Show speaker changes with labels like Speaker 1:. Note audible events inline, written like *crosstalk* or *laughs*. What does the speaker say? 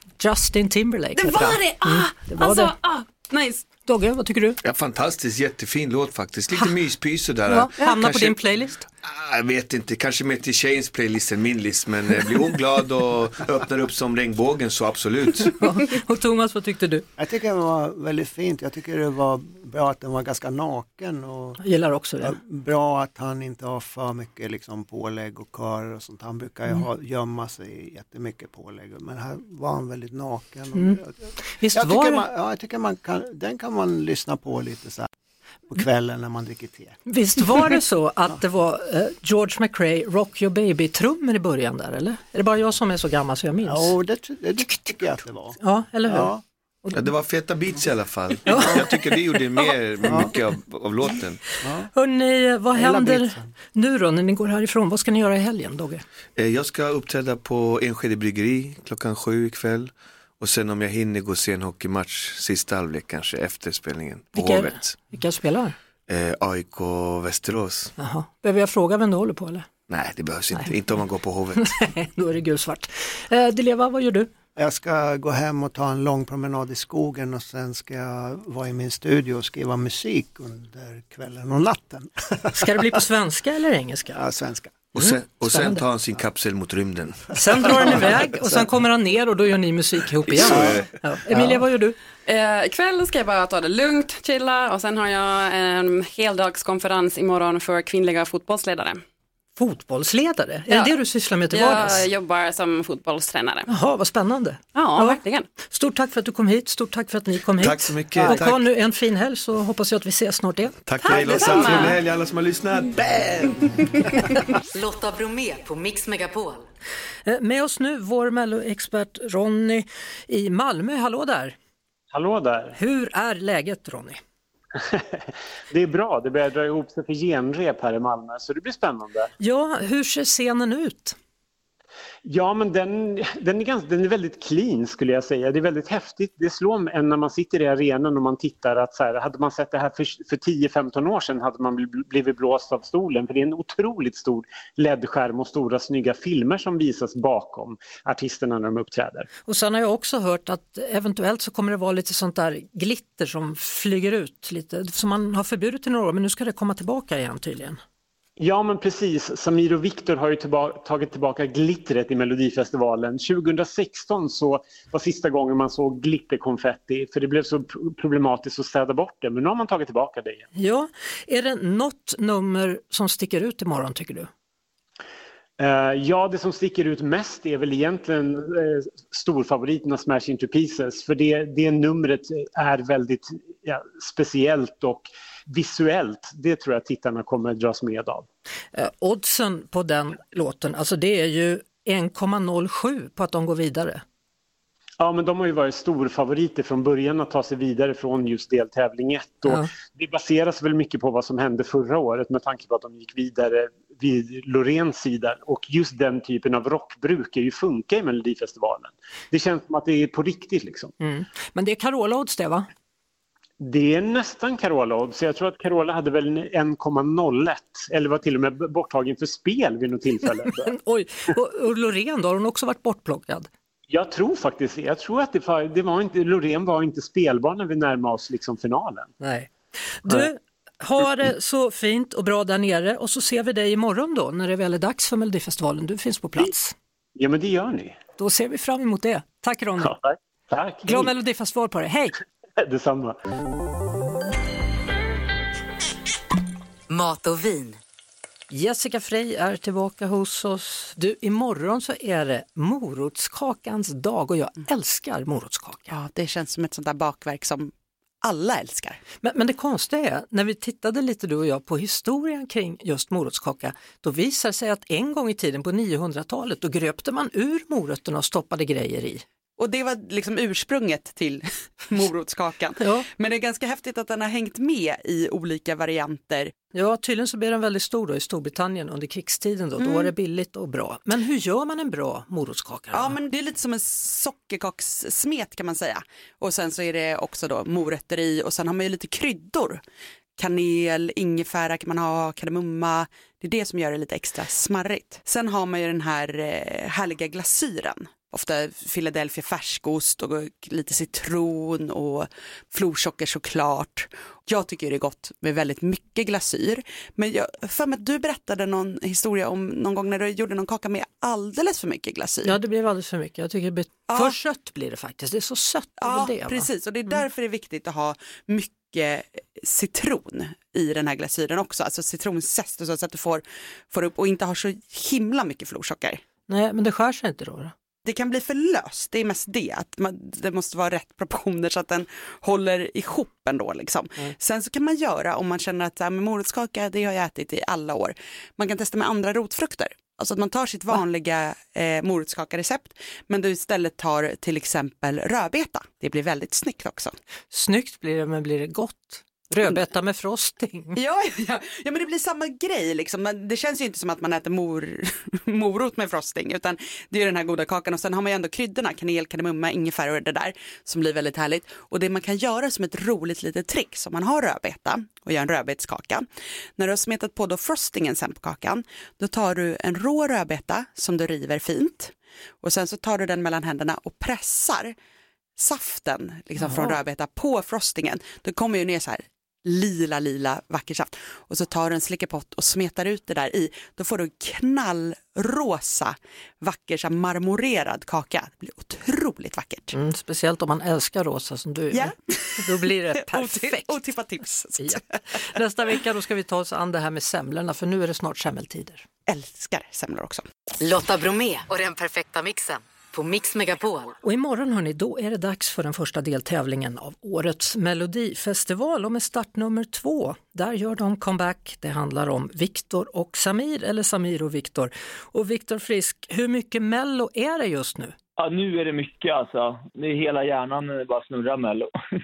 Speaker 1: Justin Timberlake
Speaker 2: det var det! Ah,
Speaker 1: Mm, det var
Speaker 2: alltså,
Speaker 1: det.
Speaker 2: ah, nice.
Speaker 1: Dogge, vad tycker du?
Speaker 3: Ja, fantastiskt, jättefin låt faktiskt. Lite myspys sådär.
Speaker 1: Ja, hamnar på
Speaker 3: Kanske-
Speaker 1: din playlist?
Speaker 3: Ah, Jag vet inte, kanske mer till tjejens playlist än min list. Men eh, blir hon glad och *laughs* öppnar upp som regnbågen så absolut. *laughs*
Speaker 1: och Thomas, vad tyckte du?
Speaker 4: Jag tycker det var väldigt fint. Jag tycker det var bra att den var ganska naken. Och
Speaker 1: Jag gillar också det.
Speaker 4: Bra att han inte har för mycket liksom pålägg och körer och sånt. Han brukar ju
Speaker 1: Mm.
Speaker 4: ha, gömma sig i jättemycket pålägg. Men här var han väldigt naken.
Speaker 1: Mm.
Speaker 4: Jag,
Speaker 1: Visst
Speaker 4: jag
Speaker 1: var
Speaker 4: tycker
Speaker 1: det-
Speaker 4: man, ja, jag tycker man kan, den kan man lyssna på lite så här. På kvällen när man dricker te.
Speaker 1: Visst var det så *laughs* att det var eh, George McRae, Rock Your Baby-trummor i början där eller? Är det bara jag som är så gammal så jag minns?
Speaker 4: Ja, det, det, det tycker jag att det var.
Speaker 1: Ja, eller hur?
Speaker 4: Ja.
Speaker 3: Ja, det var feta beats i alla fall. Jag tycker det gjorde mer, mycket av, av låten.
Speaker 1: Hörrni, vad händer nu då när ni går härifrån? Vad ska ni göra i helgen Dogge?
Speaker 3: Eh, Jag ska uppträda på Enskede Bryggeri klockan sju ikväll. Och sen om jag hinner gå och se en hockeymatch sista halvlek kanske efter spelningen på
Speaker 1: Vilka,
Speaker 3: Hovet.
Speaker 1: vilka spelar?
Speaker 3: Eh, AIK Västerås.
Speaker 1: Jaha. Behöver jag fråga vem du håller på eller?
Speaker 3: Nej, det behövs inte. Inte om man går på Hovet. *laughs*
Speaker 1: Då är det gulsvart. Eh, Dileva, vad gör du?
Speaker 4: Jag ska gå hem och ta en lång promenad i skogen och sen ska jag vara i min studio och skriva musik under kvällen och natten.
Speaker 1: Ska det bli på *laughs* svenska eller engelska?
Speaker 4: Ja, svenska.
Speaker 3: Och sen, och sen tar han sin kapsel mot rymden.
Speaker 1: Sen drar den iväg *laughs* och sen kommer han ner och då gör ni musik ihop igen. Ja. Emilia, vad gör du?
Speaker 2: Eh, ikväll ska jag bara ta det lugnt, chilla och sen har jag en heldagskonferens imorgon för kvinnliga fotbollsledare.
Speaker 1: Fotbollsledare, är
Speaker 2: Ja.
Speaker 1: det det du sysslar med till vardags?
Speaker 2: Jag jobbar som fotbollstränare.
Speaker 1: Jaha, vad spännande.
Speaker 2: Ja, verkligen.
Speaker 1: Stort tack för att du kom hit, stort tack för att ni kom hit.
Speaker 3: Tack så mycket.
Speaker 1: Och
Speaker 3: Tack.
Speaker 1: ha nu en fin helg så hoppas jag att vi ses snart igen.
Speaker 3: Tack dig Lotta. Trevlig helg alla som har lyssnat. *laughs*
Speaker 5: Lotta Bromé på Mix Megapol.
Speaker 1: Eh, Med oss nu vår melloexpert Ronny i Malmö. Hallå där!
Speaker 6: Hallå där!
Speaker 1: Hur är läget Ronny?
Speaker 6: Det är bra, det börjar dra ihop sig för genrep här i Malmö så det blir spännande.
Speaker 1: Ja, hur ser scenen ut?
Speaker 6: Ja, men den, den, är ganska, den är väldigt clean skulle jag säga. Det är väldigt häftigt. Det slår en när man sitter i arenan och man tittar att så här, hade man sett det här för, för 10-15 år sedan hade man blivit blåst av stolen. För det är en otroligt stor LED-skärm och stora snygga filmer som visas bakom artisterna när de uppträder.
Speaker 1: Och sen har jag också hört att eventuellt så kommer det vara lite sånt där glitter som flyger ut lite, som man har förbjudit i några år, men nu ska det komma tillbaka igen tydligen.
Speaker 6: Ja men precis, Samir och Viktor har ju tillba- tagit tillbaka glittret i Melodifestivalen. 2016 så var sista gången man såg glitterkonfetti för det blev så problematiskt att städa bort det men nu har man tagit tillbaka det igen.
Speaker 1: Ja, är det något nummer som sticker ut imorgon tycker du?
Speaker 6: Eh, ja, det som sticker ut mest är väl egentligen uh, storfavoriterna Smash Into Pieces för det, det numret är väldigt ja, speciellt och visuellt. Det tror jag tittarna kommer dras med av.
Speaker 1: Eh, oddsen på den låten, alltså det är ju 1,07 på att de går vidare.
Speaker 6: Ja, men de har ju varit storfavoriter från början att ta sig vidare från just deltävling 1. Och
Speaker 1: Ja.
Speaker 6: Det baseras väl mycket på vad som hände förra året med tanke på att de gick vidare vid Loreens sida. Och just den typen av rock brukar ju funka i Melodifestivalen. Det känns som att det är på riktigt liksom.
Speaker 1: Mm. Men det är Carola odds det va?
Speaker 6: Det är nästan Carola odds. Jag tror att Carola hade väl 1,01 eller var till och med borttagen för spel vid något tillfälle. *laughs*
Speaker 1: Oj, och, och Loreen då, har hon också varit bortplockad?
Speaker 6: Jag tror faktiskt Jag tror att det, var- det var inte, Loreen var inte spelbar när vi närmade oss liksom finalen.
Speaker 1: Nej. Du, ha det så fint och bra där nere och så ser vi dig imorgon då när det väl är dags för Melodifestivalen. Du finns på plats.
Speaker 6: Ja men det gör ni.
Speaker 1: Då ser vi fram emot det. Tack Ronny.
Speaker 6: Ja, tack. tack.
Speaker 1: Glad Melodifestival på dig. Hej!
Speaker 6: Detsamma.
Speaker 5: Mat och vin.
Speaker 1: Jessica Frey är tillbaka hos oss. Du, imorgon så är det morotskakans dag och jag älskar morotskaka.
Speaker 7: Ja, det känns som ett sånt där bakverk som alla älskar.
Speaker 1: Men, men det konstiga är, när vi tittade lite du och jag på historien kring just morotskaka, då visar det sig att en gång i tiden på 900-talet, då gröpte man ur morötterna och stoppade grejer i.
Speaker 7: Och det var liksom ursprunget till *laughs* morotskakan.
Speaker 1: Ja.
Speaker 7: Men det är ganska häftigt att den har hängt med i olika varianter.
Speaker 1: Ja, tydligen så blev den väldigt stor då i Storbritannien under krigstiden då, då
Speaker 7: Mm.
Speaker 1: var det billigt och bra. Men hur gör man en bra morotskaka?
Speaker 7: Ja, men det är lite som en sockerkakssmet kan man säga. Och sen så är det också då morötter i och sen har man ju lite kryddor. Kanel, ingefära kan man ha, kardemumma. Det är det som gör det lite extra smarrigt. Sen har man ju den här eh, härliga glasyren. Ofta Philadelphia färskost och lite citron och florsocker såklart. Jag tycker det är gott med väldigt mycket glasyr. Men jag för mig att du berättade någon historia om någon gång när du gjorde någon kaka med alldeles för mycket glasyr.
Speaker 1: Ja, det blev alldeles för mycket. Jag tycker det blir för sött blir det faktiskt. Det är så sött.
Speaker 7: Ja,
Speaker 1: det,
Speaker 7: precis. Och det är därför det är viktigt att ha mycket citron i den här glasyren också. Alltså citronzest så att du får, får upp och inte har så himla mycket florsocker.
Speaker 1: Nej, men det skär sig inte då? då?
Speaker 7: Det kan bli för löst, det är mest det, att man, det måste vara rätt proportioner så att den håller ihop ändå. Liksom.
Speaker 1: Mm.
Speaker 7: Sen så kan man göra om man känner att så här, med morotskaka, det har jag ätit i alla år. Man kan testa med andra rotfrukter. Alltså att man tar sitt vanliga eh, morotskakarecept men du istället tar till exempel rödbeta. Det blir väldigt snyggt också.
Speaker 1: Snyggt blir det, men blir det gott? Rödbeta med frosting. *laughs*
Speaker 7: Ja, ja, ja, men det blir samma grej liksom. Det känns ju inte som att man äter mor, *laughs* morot med frosting utan det är den här goda kakan och sen har man ju ändå kryddorna, kanel, kardemumma, ingefära och det där som blir väldigt härligt. Och det man kan göra som ett roligt litet trick om man har rödbeta och gör en rödbetskaka. När du har smetat på då frostingen sen på kakan, då tar du en rå rödbeta som du river fint och sen så tar du den mellan händerna och pressar saften liksom, från rödbeta på frostingen. Då kommer ju ner så här lila, lila vacker saft och så tar du en slickepott och smetar ut det där i. Då får du knallrosa, vacker, så här marmorerad kaka. Det blir otroligt vackert.
Speaker 1: Mm, speciellt om man älskar rosa som du
Speaker 7: Ja.
Speaker 1: Då blir det *laughs* perfekt.
Speaker 7: Otippat tips.
Speaker 1: Ja. Nästa vecka då ska vi ta oss an det här med semlorna för nu är det snart semmeltider.
Speaker 7: Älskar semlor också.
Speaker 5: Lotta Bromé och den perfekta mixen på Mix Megapol.
Speaker 1: Och imorgon hörni, då är det dags för den första deltävlingen av årets melodifestival och med startnummer två, där gör de comeback. Det handlar om Viktor och Samir eller Samir och Viktor. Och Viktor Frisk, hur mycket mello är det just nu?
Speaker 8: Ja, nu är det mycket alltså. Det är hela hjärnan bara snurrar Mello.